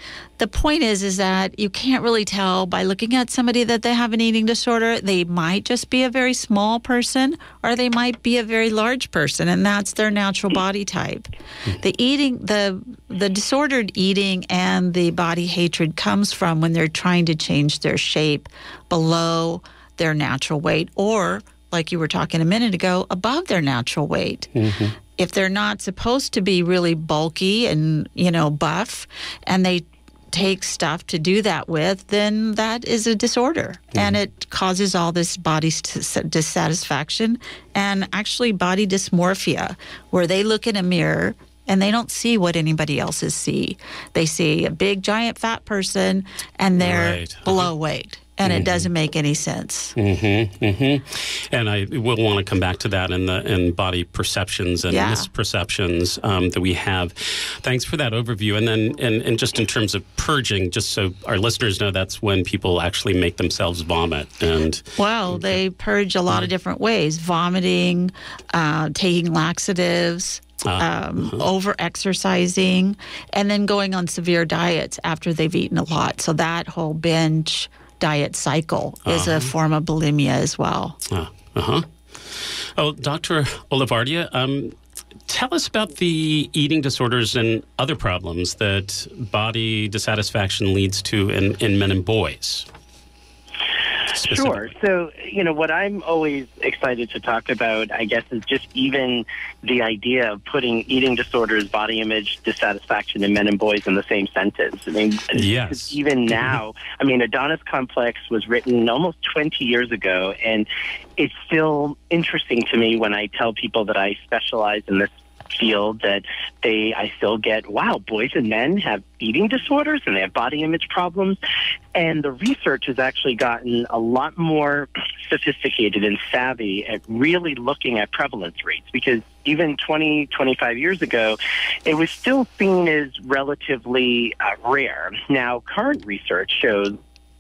the point is, is that you can't really tell by looking at somebody that they have an eating disorder. They might just be a very small person or they might be a very large person and that's their natural body type. The eating, the the disordered eating and the body hatred comes from when they're trying to change their shape below their natural weight, or like you were talking a minute ago, above their natural weight. Mm-hmm. If they're not supposed to be really bulky and you know buff, and they take stuff to do that with, then that is a disorder. Mm-hmm. And it causes all this body dissatisfaction and actually body dysmorphia, where they look in a mirror and they don't see what anybody else's see. They see a big, giant, fat person and they're right. below weight and mm-hmm. it doesn't make any sense. Mm-hmm, mm-hmm. And I will want to come back to that in the in body perceptions and yeah. misperceptions um, that we have. Thanks for that overview. And then, and, and just in terms of purging, just so our listeners know, that's when people actually make themselves vomit. And well, they purge a lot of different ways: vomiting, uh, taking laxatives. Uh, um, uh-huh. over exercising, and then going on severe diets after they've eaten a lot. So that whole binge diet cycle uh-huh. is a uh-huh. form of bulimia as well. Uh huh. Oh, Dr. Olivardia, um, tell us about the eating disorders and other problems that body dissatisfaction leads to in, in men and boys. Sure. So, you know, what I'm always excited to talk about, I guess, is just even the idea of putting eating disorders, body image dissatisfaction in men and boys in the same sentence. I mean, yes. even mm-hmm. now, I mean, Adonis Complex was written almost 20 years ago, and it's still interesting to me when I tell people that I specialize in this field that they I still get wow boys and men have eating disorders and they have body image problems. And the research has actually gotten a lot more sophisticated and savvy at really looking at prevalence rates because even 20 25 years ago it was still seen as relatively uh, rare. Now current research shows